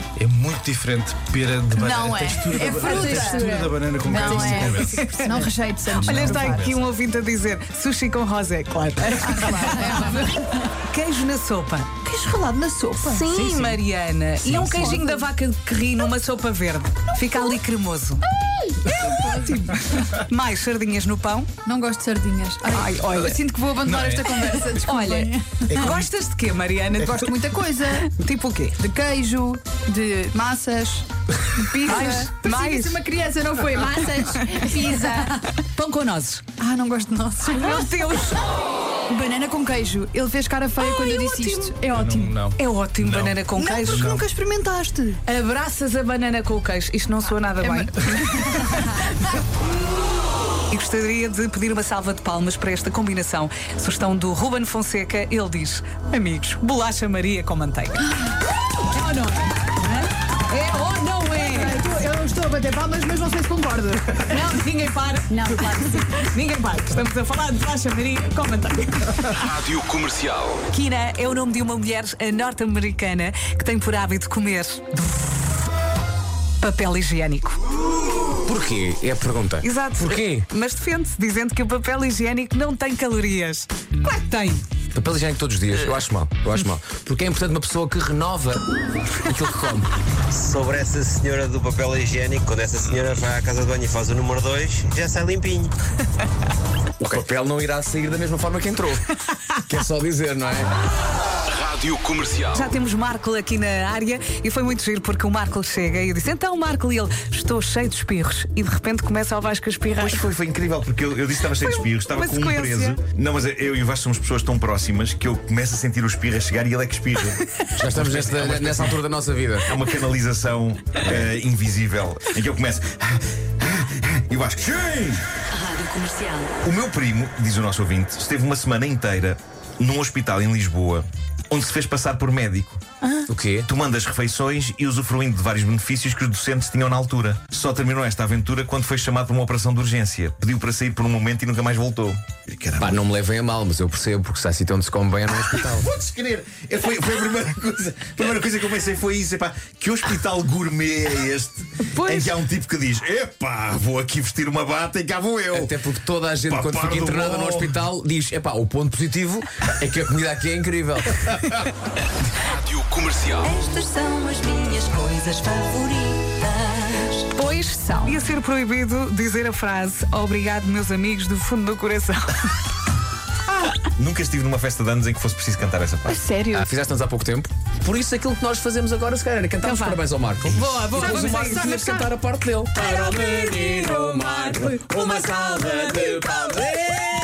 É muito diferente pera de banana. Não a é. textura, É da, ba- fruta. é. A textura da banana com queijo não se convence. Não rejeites antes. Olha, de está provar. aqui um ouvinte a dizer sushi com rosé, claro. Queijo na sopa. Queijo ralado na sopa. Sim, Sim, Mariana. e um queijinho da vaca que ri numa sopa verde. Fica ali cremoso. É ótimo. Mais sardinhas no pão. Não gosto de sardinhas. Ai, Ai, olha. eu sinto que vou abandonar Não é? esta conversa. Desculpem. Olha, gostas de quê, Mariana? gosto de muita coisa. Tipo o quê? De queijo, de massas, de pizza. Mais, Parecia mais. que disse uma criança, não foi? Massas, pizza. Pão com nozes. Ah, não gosto de nossos. Meu Deus! Banana com queijo. Ele fez cara feia quando eu disse isto. É ótimo. Não, não. É ótimo, Não. banana com Não, queijo. porque nunca experimentaste. Abraças a banana com o queijo. Isto não soa É nada bem. E gostaria de pedir uma salva de palmas para esta combinação. Sugestão do Ruben Fonseca. Ele diz: Amigos, bolacha Maria com manteiga. É ou não? é? É ou não é? Eu não estou a bater palmas, mas não sei se concordo. Não, ninguém para. Não, claro Ninguém para. Estamos a falar de bolacha Maria com manteiga. Rádio Comercial. Kina é o nome de uma mulher eh, norte-americana que tem por hábito comer papel higiênico. Porquê? É a pergunta. Exato. Porquê? Mas defende-se, dizendo que o papel higiênico não tem calorias. Claro que tem. Papel higiênico todos os dias. Eu acho mal. Eu acho mal. Porque é importante uma pessoa que renova aquilo que come. Sobre essa senhora do papel higiênico, quando essa senhora vai à casa de banho e faz o número 2, já sai limpinho. O papel não irá sair da mesma forma que entrou. Quer só dizer, não é? Rádio Comercial. Já temos Marco aqui na área e foi muito giro porque o Marco chega e eu disse: Então, Marco, e ele, estou cheio de espirros. E de repente começa o Vasco a espirrar. Pois foi, foi incrível, porque eu, eu disse que estava cheio de Foi espirros, estava uma com um sequência. preso. Não, mas eu e o Vasco somos pessoas tão próximas que eu começo a sentir o espirro a chegar e ele é que espirra. Já estamos nesta- nessa altura da nossa vida. Há uma canalização eh, invisível em que eu começo. E o Vasco. Sim! O meu primo, diz o nosso ouvinte, esteve uma semana inteira num hospital em Lisboa onde se fez passar por médico. O quê? tomando as refeições e usufruindo de vários benefícios que os docentes tinham na altura. Só terminou esta aventura quando foi chamado para uma operação de urgência. Pediu para sair por um momento e nunca mais voltou. Caramba. Pá, não me levem a mal, mas eu percebo, porque se há sítio onde se come bem é num hospital. Podes crer! É, Foi, foi a primeira coisa, a primeira coisa que eu pensei foi isso. Epá, que hospital gourmet é este? Em que há um tipo que diz: Epá, vou aqui vestir uma bata e cá vou eu. Até porque toda a gente, Pá, quando fica pardo internada Oh, bom. no hospital, diz: é pá, o ponto positivo é que a comida aqui é incrível. Rádio Comercial. Estas são as minhas coisas favoritas. Pois são. Ia ser proibido dizer a frase: Obrigado, meus amigos, do fundo do coração. Nunca estive numa festa de anos em que fosse preciso cantar essa parte. Sério? Ah, Fizeste-nos há pouco tempo. Por isso, aquilo que nós fazemos agora, se calhar, era cantar os Então vá. parabéns ao Marco. Boa, boa, E depois vamos o a Marco isso, devia vamos cá. cantar a parte dele. Para o menino Marco, uma salva de palmas.